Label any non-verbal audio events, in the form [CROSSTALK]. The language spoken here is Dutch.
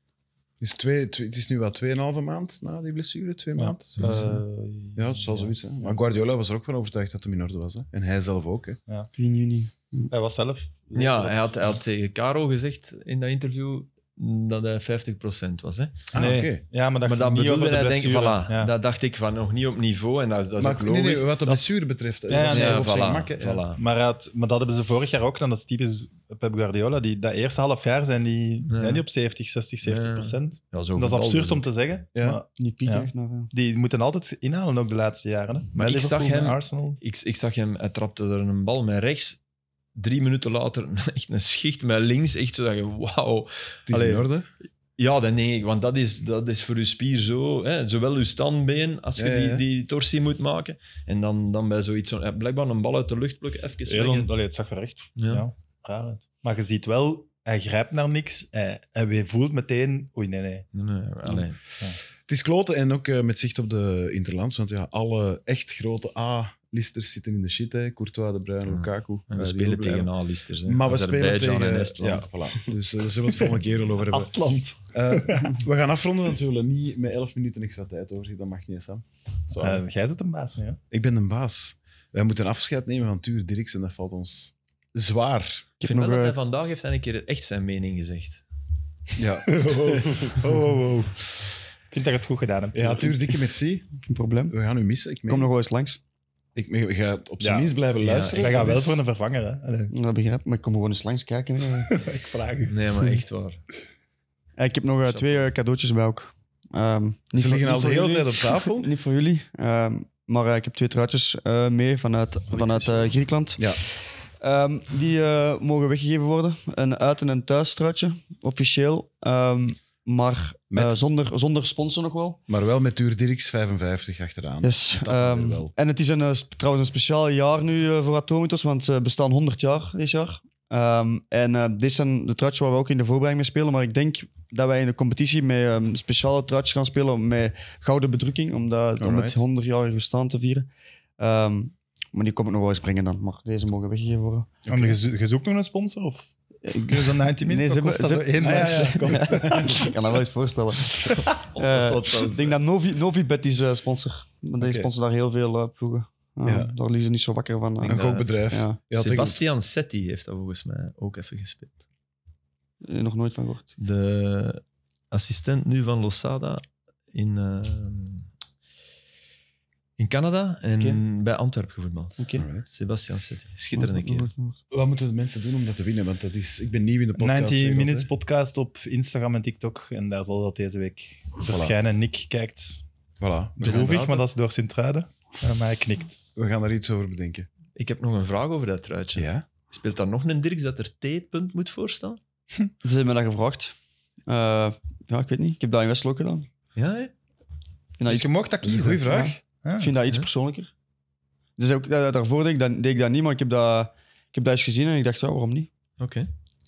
dus twee, twee- het is nu wat 2,5 maand na die blessure, twee Ja. maanden. Zoiets, hè. Eh, ja, het zal zoiets zijn. Maar Guardiola was er ook van overtuigd dat hem in orde was. Hè. En hij zelf ook. Hè. 10 juni. Hij was zelf. Ja, hij had, hij had tegen Caro gezegd in dat interview dat hij 50% was. Hè? Ah, Nee. oké. Ja, maar dat Maar dan ging niet bedoelde over de hij, denk ik, blessure. voilà, Ja. dat dacht ik van nog niet op niveau en dat, dat is ook Maar nee, logisch. nee, wat de blessure betreft. hè. Ja, dat is nee, hij ja, op zijn gemak, hè. voilà, Ja. voilà. Maar, hij had- maar dat hebben ze vorig jaar ook. En dat is typisch Pep Guardiola. Die, dat eerste half jaar zijn die, Ja. zijn die op 70, 60, 70 Ja. procent. Ja, zo Dat is voetbal absurd dus om ook. te zeggen. Ja. Maar Die piek Ja. echt naar... eh, die moeten altijd inhalen, ook de laatste jaren. Hè? Bij ik Liverpool, zag hem- bij Arsenal. Ik, ik zag hem, hij trapte er een bal met rechts. Drie minuten later, [LAUGHS] echt een schicht met links. Echt zo dat je, wauw. Het is Allee. in orde. Ja, dan nee, want dat is, dat is voor je spier zo. Hè, zowel je standbeen, als je Ja, ja, ja. Die, die torsie moet maken. En dan, dan bij zoiets, zo, blijkbaar een bal uit de lucht plukken, even Elon, swingen. allee, het zag er echt Ja. ja. raar uit. Maar je ziet wel, hij grijpt naar niks. Hij, hij weer voelt meteen... Oei, nee, nee. Nee, nee, allee. Het is kloten en ook eh, met zicht op de Interlands. Want ja, alle echt grote A-listers zitten in de shit. Hè. Courtois, De Bruyne, Ja. Lukaku. En we Eh, die spelen ook blijven. tegen A-listers. hè. Maar we spelen Azerbeidzjan tegen... en ja, Estland. voilà. Dus eh, daar zullen we het volgende keer wel over hebben. Astland. Eh, we gaan afronden, want we willen niet met 11 minuten extra tijd over. Dat mag niet, Sam. Zo. Eh, jij zit een baas nu, hè? ik ben een baas. Wij moeten afscheid nemen van Tuur Dirks en dat valt ons zwaar. Ik heb vind wel nog, dat hij eh, vandaag heeft en een keer echt zijn mening [LAUGHS] gezegd. Ja, Oh, oh, oh. Ik vind dat je het goed gedaan hebt. ja Tuur, dikke merci. Geen probleem. We gaan u missen. Ik, meen- Kom nog wel eens langs. ik, meen- we gaan op zijn Ja. minst blijven luisteren. Dus Wij gaan Dat wel is- voor een vervanger, hè? Allee, Dat begrijp ik. Maar ik kom gewoon eens langs kijken. hè. [LAUGHS] ik vraag u. Nee, maar echt waar. Eh, ik heb nog eh, twee eh, cadeautjes bij ook. Ehm, niet Ze voor- liggen niet al de voor hele jullie. tijd op tafel. Niet voor jullie. ehm, maar eh, ik heb twee truitjes eh, mee vanuit, vanuit eh, Griekenland. Oh, Ja. Ehm, die eh, mogen weggegeven worden. Een uit- en een thuis truitje, officieel. Ehm, maar Met- eh, zonder, zonder sponsor nog wel. Maar wel met Tuur Dirks 55 achteraan. Yes, dat dan ehm, weer wel. En het is een, eh, sp- trouwens een speciaal jaar nu eh, voor Atomitos, want ze bestaan 100 jaar dit jaar. Ehm, en eh dit zijn de truitjes waar we ook in de voorbereiding mee spelen. Maar ik denk dat wij in de competitie met ehm, speciale truitjes gaan spelen met gouden bedrukking, omdat, om het Alright. 100-jarige bestaan te vieren. Ehm, maar die kom ik nog wel eens brengen dan. Maar deze mogen weggegeven worden. En je, zo- je zoekt nog een sponsor? Of Ik [LAUGHS] is dat 90 Nee, minuten? ze Wat kost dat hebben- zo één ze- Ah, ja, match? [LAUGHS] ja. Kom. [LAUGHS] ik kan dat wel eens voorstellen. Eh, ik denk dat Novi, Novibet is eh, sponsor. Want die Oké. sponsor daar heel veel eh, ploegen. Eh, Ja. Daar liggen ze niet zo wakker van. eh. Een Ja. gokbedrijf. Ja. ja. tegen- Sebastian Setti heeft dat volgens mij ook even gespeeld. Eh, nog nooit van gehoord. De assistent nu van Losada in, eh, in Canada en bij Antwerpen gevoetbald. Alright. Sebastian Setti. Schitterende keer. Wat moeten de mensen doen om dat te winnen? Want dat is, ik ben nieuw in de podcast. 90 wereld, hè. Minutes podcast op Instagram en TikTok. En daar zal dat deze week verschijnen. Nick kijkt Voilà. We gaan, droevig, maar dat is door Sint-Truiden. Eh, maar hij knikt. we gaan daar iets over bedenken. Ik heb nog een vraag over dat truitje. Ja? Speelt daar nog een Dirks dat er T-punt moet voorstaan? Ze hebben me dat gevraagd. Eh, ja, ik weet niet. Ik heb dat in Westlok gedaan. Ik Ja, hè? vind dat Dus iets, je mocht dat Dat is een kiezen. goede vraag. Ja. Ah. ik vind dat iets Ja. persoonlijker. Dus ook, eh, daarvoor deed ik, dat, deed ik dat niet, maar ik heb dat, ik heb dat eens gezien en ik dacht, ja, waarom niet? Oké.